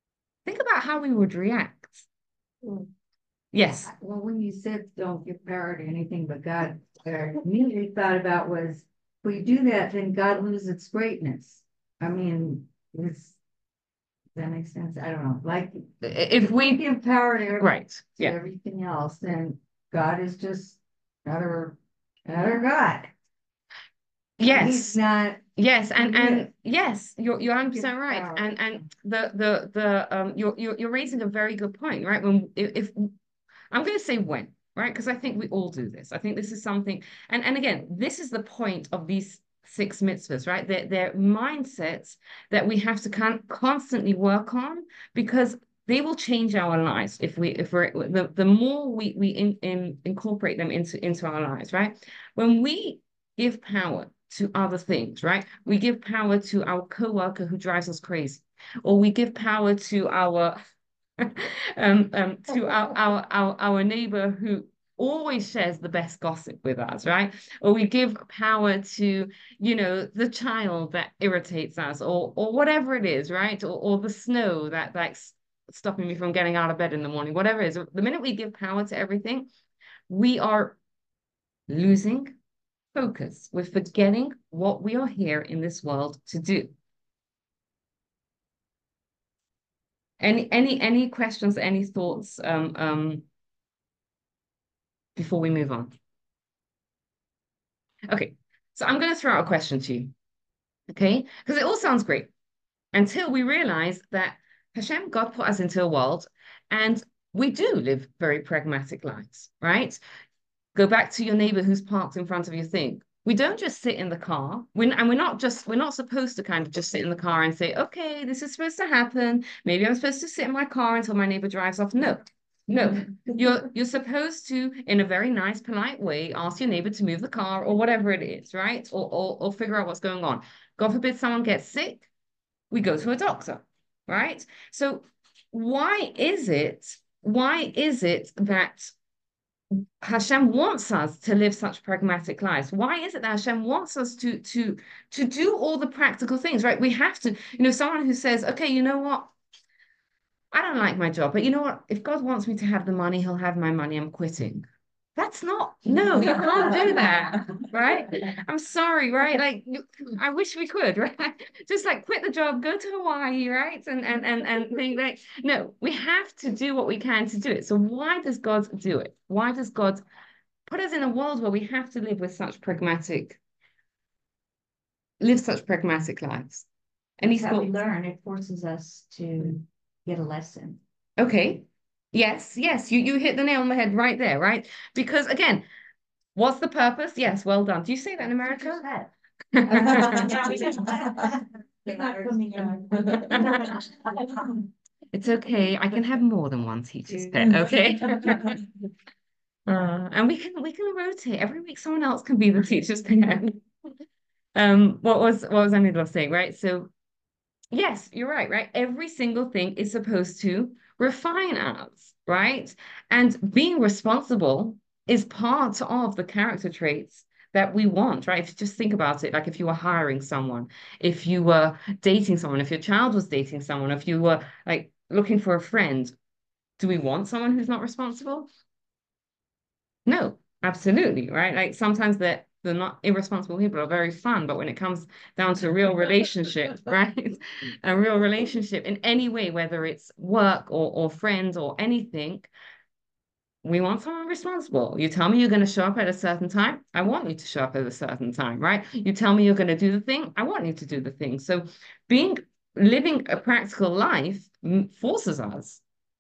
Think about how we would react. Mm. Yes. Well, when you said don't give power to anything but God, what I immediately thought about was if we do that, then God loses its greatness. I mean, it's that makes sense. I don't know. Like if we give power to, every, right, to yeah. everything else, then God is just another another God. Yes. He's not Yes, and Yeah. and yes, you're you're 100% right. And and the the the um you're you're you're raising a very good point, right? When if, if I'm going to say when, right? Because I think we all do this. I think this is something and and again, this is the point of these six mitzvahs, right? They're they're mindsets that we have to con constantly work on because they will change our lives if we if we're the, the more we we in, in incorporate them into into our lives, right? When we give power to other things, right? We give power to our coworker who drives us crazy, or we give power to our um, um to our, our our our neighbor who always shares the best gossip with us, right? Or we give power to, you know, the child that irritates us, or or whatever it is, right? Or or the snow that like stopping me from getting out of bed in the morning, whatever it is. The minute we give power to everything, we are losing focus. We're forgetting what we are here in this world to do. Any any any questions, any thoughts um, um, before we move on? Okay, so I'm going to throw out a question to you. Okay, because it all sounds great until we realize that Hashem, God put us into a world and we do live very pragmatic lives, right? Go back to your neighbor who's parked in front of your thing. We don't just sit in the car. we and we're not just, we're not supposed to kind of just sit in the car and say, okay, this is supposed to happen. Maybe I'm supposed to sit in my car until my neighbor drives off. No, no, mm-hmm. you're you're supposed to, in a very nice, polite way, ask your neighbor to move the car or whatever it is, right? Or or, or figure out what's going on. God forbid someone gets sick, we go to a doctor, right? So why is it? Why is it that Hashem wants us to live such pragmatic lives. Why is it that Hashem wants us to to to do all the practical things, right? We have to, you know, someone who says, okay, you know what? I don't like my job, but you know what? If God wants me to have the money, he'll have my money. I'm quitting. That's not, no, you can't do that, right? I'm sorry, right? Like, I wish we could, right? Just like quit the job, go to Hawaii, right? And and and and think like, no, we have to do what we can to do it. So why does God do it? Why does God put us in a world where we have to live with such pragmatic, live such pragmatic lives? That's how we learn, it forces us to get a lesson. Okay. Yes, yes, you you hit the nail on the head right there, right? Because again, what's the purpose? Yes, well done. Do you say that in America? It's okay. I can have more than one teacher's pet, okay? Uh, and we can we can rotate. Every week someone else can be the teacher's pet. Um, what was what was of saying, right? So yes, you're right, right? Every single thing is supposed to refine us, right? And being responsible is part of the character traits that we want, right? If you just think about it, like if you were hiring someone, if you were dating someone, if your child was dating someone, if you were like looking for a friend, do we want someone who's not responsible? No, absolutely, right? Like sometimes the the not irresponsible people are very fun, but when it comes down to real relationship, right? A real relationship in any way, whether it's work or or friends or anything, we want someone responsible. You tell me you're going to show up at a certain time, I want you to show up at a certain time, right? You tell me you're going to do the thing, I want you to do the thing. So being living a practical life mm, forces us